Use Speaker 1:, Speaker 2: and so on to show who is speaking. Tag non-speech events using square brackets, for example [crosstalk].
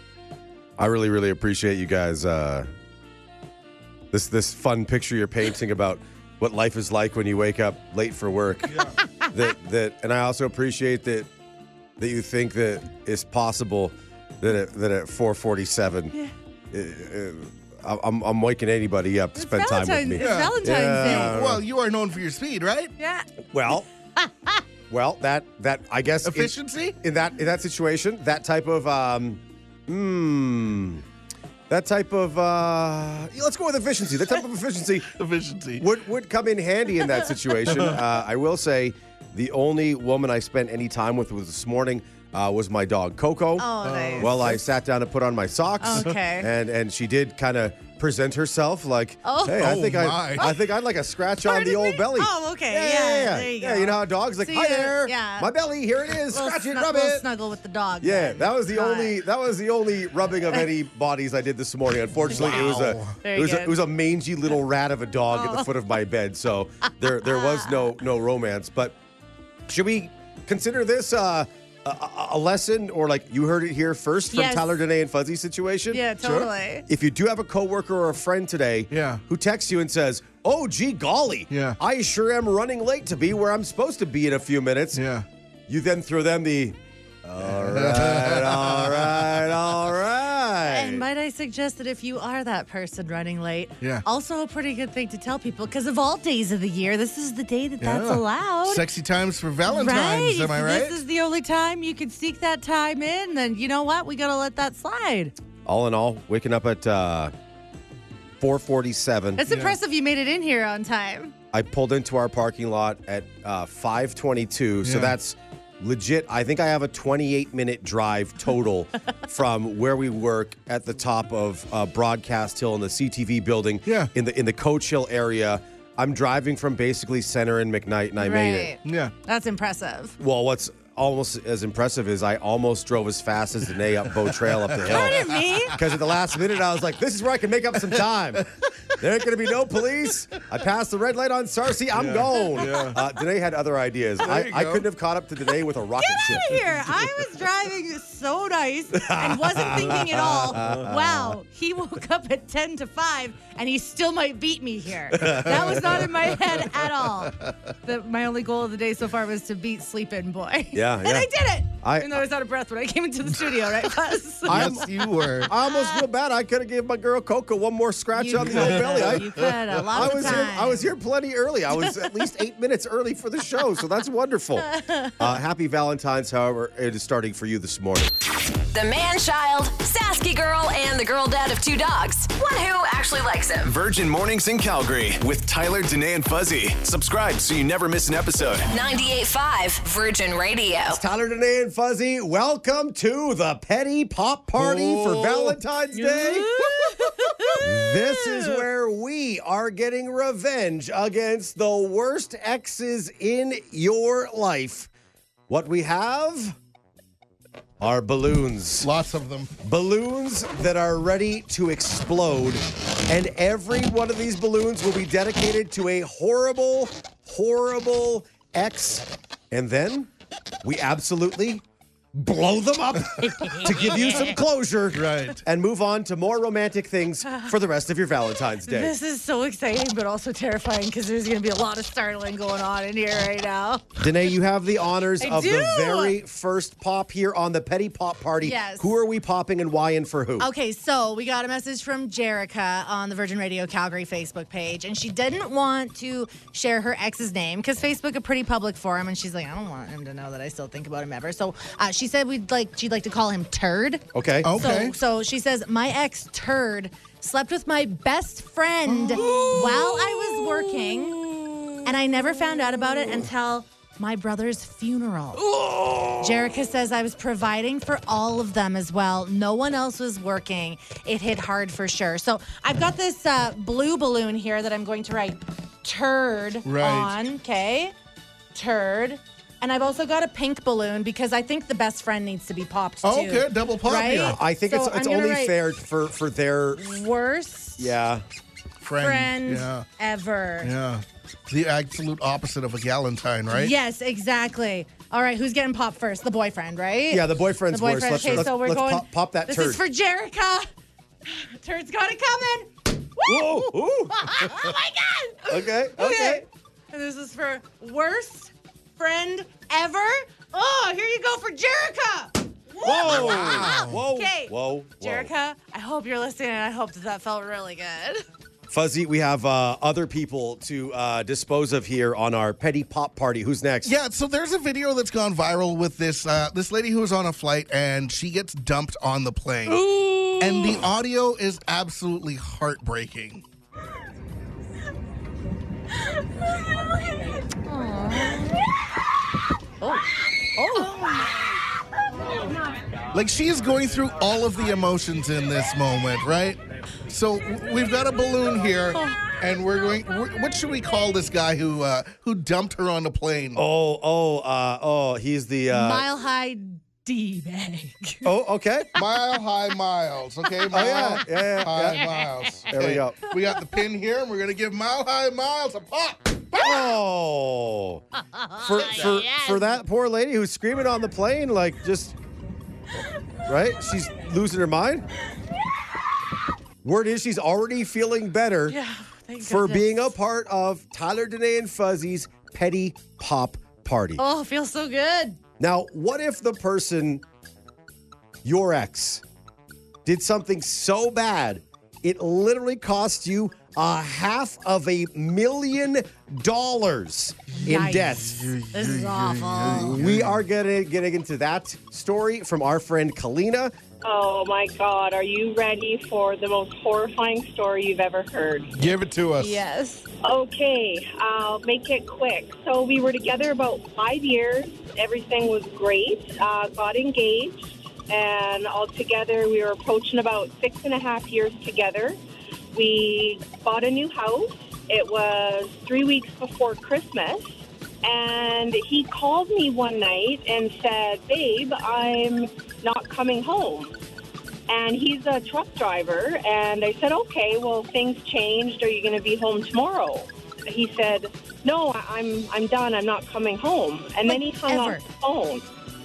Speaker 1: I really, really appreciate you guys. Uh, this this fun picture you're painting about what life is like when you wake up late for
Speaker 2: [laughs]
Speaker 1: work. that that, and I also appreciate that that you think that it's possible that at, that at 4:47, uh, uh, I'm I'm waking anybody up to
Speaker 2: It's
Speaker 1: spend time
Speaker 2: Valentine's.
Speaker 1: with me.
Speaker 2: It's Valentine's
Speaker 1: Yeah.
Speaker 2: Day.
Speaker 3: Well, you are known for your speed, right?
Speaker 2: Yeah.
Speaker 1: Well, well, that that I guess in-
Speaker 3: Efficiency?
Speaker 1: in that in that situation, that type of um, hmm, that type of uh, yeah, let's go with efficiency. That type of efficiency
Speaker 3: Efficiency.
Speaker 1: would would come in handy in that
Speaker 3: [laughs]
Speaker 1: situation. Uh, I will say, the only woman I spent any time with was this morning. Uh, was my dog Coco?
Speaker 2: Oh, nice.
Speaker 1: Well, I sat down and put on my socks.
Speaker 2: Okay.
Speaker 1: And and she did kind of present herself like,
Speaker 2: Oh.
Speaker 1: hey, I
Speaker 3: Oh,
Speaker 1: think I,
Speaker 3: my.
Speaker 1: I think I'd like a scratch on the
Speaker 2: Pardon
Speaker 1: old
Speaker 2: me?
Speaker 1: belly.
Speaker 2: Oh, okay.
Speaker 1: Yeah,
Speaker 2: Yeah,
Speaker 1: yeah, yeah.
Speaker 2: there you
Speaker 1: Yeah,
Speaker 2: go.
Speaker 1: know how dogs like,
Speaker 2: So
Speaker 1: hi
Speaker 2: you're-
Speaker 1: there,
Speaker 2: yeah.
Speaker 1: my belly, here it is,
Speaker 2: Little
Speaker 1: scratch it,
Speaker 2: snug-
Speaker 1: rub
Speaker 2: little
Speaker 1: it.
Speaker 2: snuggle with the dog.
Speaker 1: Yeah,
Speaker 2: then.
Speaker 1: that was the
Speaker 2: Got
Speaker 1: only
Speaker 2: it.
Speaker 1: that was the only rubbing of
Speaker 2: [laughs]
Speaker 1: any bodies I did this morning. Unfortunately, it was
Speaker 3: Wow.
Speaker 1: a
Speaker 2: Very
Speaker 1: it was a,
Speaker 2: good. Oh.
Speaker 1: it was a mangy little rat of a dog at the foot of my bed. So there there was no no romance. But should we consider this uh, a- a, a lesson or like you heard it here first from
Speaker 2: Yes.
Speaker 1: Tyler, Danae, and Fuzzy situation?
Speaker 2: Yeah, totally.
Speaker 1: If you do have a coworker or a friend today,
Speaker 3: Yeah.
Speaker 1: who texts you and says. Oh, gee, golly.
Speaker 3: Yeah.
Speaker 1: I sure am running late to be where I'm supposed to be in a few minutes.
Speaker 3: Yeah.
Speaker 1: You then throw them the. All right, all right, all right.
Speaker 2: And might I suggest that if you are that person running late,
Speaker 3: Yeah.
Speaker 2: also a pretty good thing to tell people because of all days of the year, this is the day that that's
Speaker 3: Yeah.
Speaker 2: allowed.
Speaker 3: Sexy times for Valentine's,
Speaker 2: Right.
Speaker 3: am I
Speaker 2: So
Speaker 3: right?
Speaker 2: This is the only time you can seek that time in, then you know what? We gotta let that slide.
Speaker 1: all in all, waking up at uh, 4:47.
Speaker 2: It's impressive you made it in here on time.
Speaker 1: I pulled into our parking lot at uh, 5:22, so
Speaker 3: Yeah.
Speaker 1: that's legit. I think I have a 28-minute drive
Speaker 2: [laughs]
Speaker 1: total from where we work at the top of uh, Broadcast Hill in the CTV building.
Speaker 3: Yeah.
Speaker 1: in the in the Coach Hill area. I'm driving from basically Center and McKnight, and I made it.
Speaker 2: [laughs]
Speaker 3: yeah.
Speaker 2: That's impressive.
Speaker 1: Well, what's almost as impressive is I almost drove as fast as Danae up Bow Trail up the
Speaker 2: Pardon
Speaker 1: hill.
Speaker 3: [laughs]
Speaker 2: me.
Speaker 1: Because at the last minute, I was like, this is where I can make up some time. There ain't going to be no police. I passed the red light on Sarcy. I'm gone.
Speaker 3: yeah.
Speaker 1: Uh, Danae had other ideas. I,
Speaker 3: you
Speaker 1: I
Speaker 3: go.
Speaker 1: couldn't have caught up to Danae with a rocket
Speaker 2: Get
Speaker 1: ship.
Speaker 2: out of here. I was driving so nice and wasn't thinking
Speaker 1: [laughs]
Speaker 2: at all, wow, he woke up at 10 to 5 and he still might beat me here. That was not in my
Speaker 1: [laughs]
Speaker 2: head at all. The, my only goal of the day so far was to beat Sleepin' Boy.
Speaker 1: Yeah,
Speaker 2: And
Speaker 1: yeah.
Speaker 2: I did it.
Speaker 1: I-
Speaker 2: even though I was out of breath when I came into the studio,
Speaker 1: [laughs]
Speaker 2: right, Buzz?
Speaker 3: Yes, you
Speaker 2: [laughs]
Speaker 3: were.
Speaker 1: I almost feel bad. I could have given my girl Coco one more scratch
Speaker 2: You
Speaker 1: on the old
Speaker 2: coulda,
Speaker 1: belly. I,
Speaker 2: [laughs] you coulda. Lots
Speaker 1: I
Speaker 2: of
Speaker 1: was here. I
Speaker 2: time.
Speaker 1: was here plenty early. I was at least eight minutes early for the show, so that's
Speaker 2: [laughs]
Speaker 1: wonderful. Uh, happy Valentine's, however, it is starting for you this morning.
Speaker 4: The man child, Sasky girl, and the girl dad of two dogs. One who actually likes him.
Speaker 5: Virgin Mornings in Calgary with Tyler, Danae, and Fuzzy. Subscribe so you never miss an episode.
Speaker 4: 98.5 Virgin Radio.
Speaker 1: Tyler, Danae, and Fuzzy, welcome to the Petty Pop Party for
Speaker 3: Oh.
Speaker 1: Valentine's Day. [laughs] this is where we are getting revenge against the worst exes in your life. What we have are balloons.
Speaker 3: Lots of them.
Speaker 1: Balloons that are ready to explode. And every one of these balloons will be dedicated to a horrible, horrible ex. And then we absolutely blow them
Speaker 2: [laughs]
Speaker 1: up to give you some closure.
Speaker 3: Right.
Speaker 1: And move on to more romantic things for the rest of your Valentine's Day.
Speaker 2: This is so exciting, but also terrifying because there's going to be a lot of startling going on in here right now.
Speaker 1: Danae, you have the honors
Speaker 2: I
Speaker 1: of the
Speaker 2: do.
Speaker 1: very first pop here on the Petty Pop Party.
Speaker 2: Yes.
Speaker 1: Who are we popping and why and for who?
Speaker 2: Okay, so we got a message from Jerica on the Virgin Radio Calgary Facebook page, and she didn't want to share her ex's name because Facebook a pretty public forum, and she's like, I don't want him to know that I still think about him ever. So uh, she said we'd like she'd like to call him Turd.
Speaker 1: Okay.
Speaker 3: Oh. Okay.
Speaker 2: So, so she says, My ex, Turd, slept with my best friend while I was working, and I never found out about it until my brother's funeral. Jerica says I was providing for all of them as well. No one else was working. It hit hard for sure. So I've got this uh, blue balloon here that I'm going to write turd
Speaker 3: Right.
Speaker 2: on. Okay. Turd. And I've also got a pink balloon because I think the best friend needs to be popped
Speaker 3: Oh,
Speaker 2: too.
Speaker 3: good. Double pop,
Speaker 2: Right?
Speaker 3: yeah.
Speaker 1: I think
Speaker 2: So
Speaker 1: it's it's
Speaker 2: I'm gonna
Speaker 1: only
Speaker 2: write
Speaker 1: fair for for their
Speaker 2: Worst
Speaker 1: yeah.
Speaker 3: friend.
Speaker 2: friend
Speaker 3: Yeah.
Speaker 2: ever.
Speaker 3: Yeah. The absolute opposite of a galentine, right?
Speaker 2: Yes, exactly. All right, who's getting popped first? The boyfriend, right?
Speaker 1: Yeah, the boyfriend's
Speaker 2: the boyfriend.
Speaker 1: worse. Let's-
Speaker 2: okay,
Speaker 1: let's-
Speaker 2: so we're
Speaker 1: let's
Speaker 2: going.
Speaker 1: pop- pop that
Speaker 2: this
Speaker 1: turd.
Speaker 2: is for Jerica. [sighs] Turd's got it coming.
Speaker 1: Whoa! Ooh.
Speaker 2: [laughs] oh my god. [laughs]
Speaker 1: Okay. Okay.
Speaker 2: And this is for worst friend ever. Oh, here you go for Jerica.
Speaker 1: Whoa! Whoa!
Speaker 2: Okay.
Speaker 1: Whoa! Whoa!
Speaker 2: Jerica, I hope you're listening. I hope that that felt really good.
Speaker 1: Fuzzy, we have uh, other people to uh, dispose of here on our petty pop party. Who's next?
Speaker 3: Yeah, so there's a video that's gone viral with this uh, this lady who was on a flight and she gets dumped on the plane. And the audio is absolutely heartbreaking. Like she is going through all of the emotions in this moment, right? So w- we've got a balloon here, and we're going. wh- What should we call this guy who uh, who dumped her on the plane?
Speaker 1: Oh, oh, uh, oh, he's the. Uh,
Speaker 2: Mile high D bag.
Speaker 1: oh, okay.
Speaker 3: Mile High Miles. Okay, Mile
Speaker 1: yeah, yeah, yeah,
Speaker 3: High [laughs] Miles.
Speaker 1: There we
Speaker 3: Okay,
Speaker 1: go.
Speaker 3: We got the pin here, and we're gonna give Mile High Miles a pop.
Speaker 1: Oh.
Speaker 2: [laughs]
Speaker 1: For, for, for that poor lady who's screaming on the plane, like just. Right? She's losing her
Speaker 2: [laughs]
Speaker 1: mind. Word is she's already feeling better
Speaker 2: [laughs] Yeah, thank
Speaker 1: for
Speaker 2: goodness.
Speaker 1: being a part of Tyler, Danae, and Fuzzy's petty pop party.
Speaker 2: Oh, it feels so good.
Speaker 1: Now, what if the person, your ex, did something so bad it literally cost you a half of a million dollars in
Speaker 2: Yikes.
Speaker 1: debt?
Speaker 2: This is awful.
Speaker 1: We are gonna getting into that story from our friend Kalina.
Speaker 6: Oh my God, are you ready for the most horrifying story you've ever heard?
Speaker 3: Give it to us.
Speaker 2: Yes.
Speaker 6: Okay, I'll make it quick. So we were together about five years. Everything was great. Uh, got engaged, and altogether we were approaching about six and a half years together. We bought a new house. It was three weeks before Christmas, and he called me one night and said, "Babe, I'm not coming home." and he's a truck driver. And I said, okay, well, things changed. Are you going to be home tomorrow? He said, no, I- I'm I'm done. I'm not coming home. And then he hung
Speaker 2: Ever.
Speaker 6: up the phone.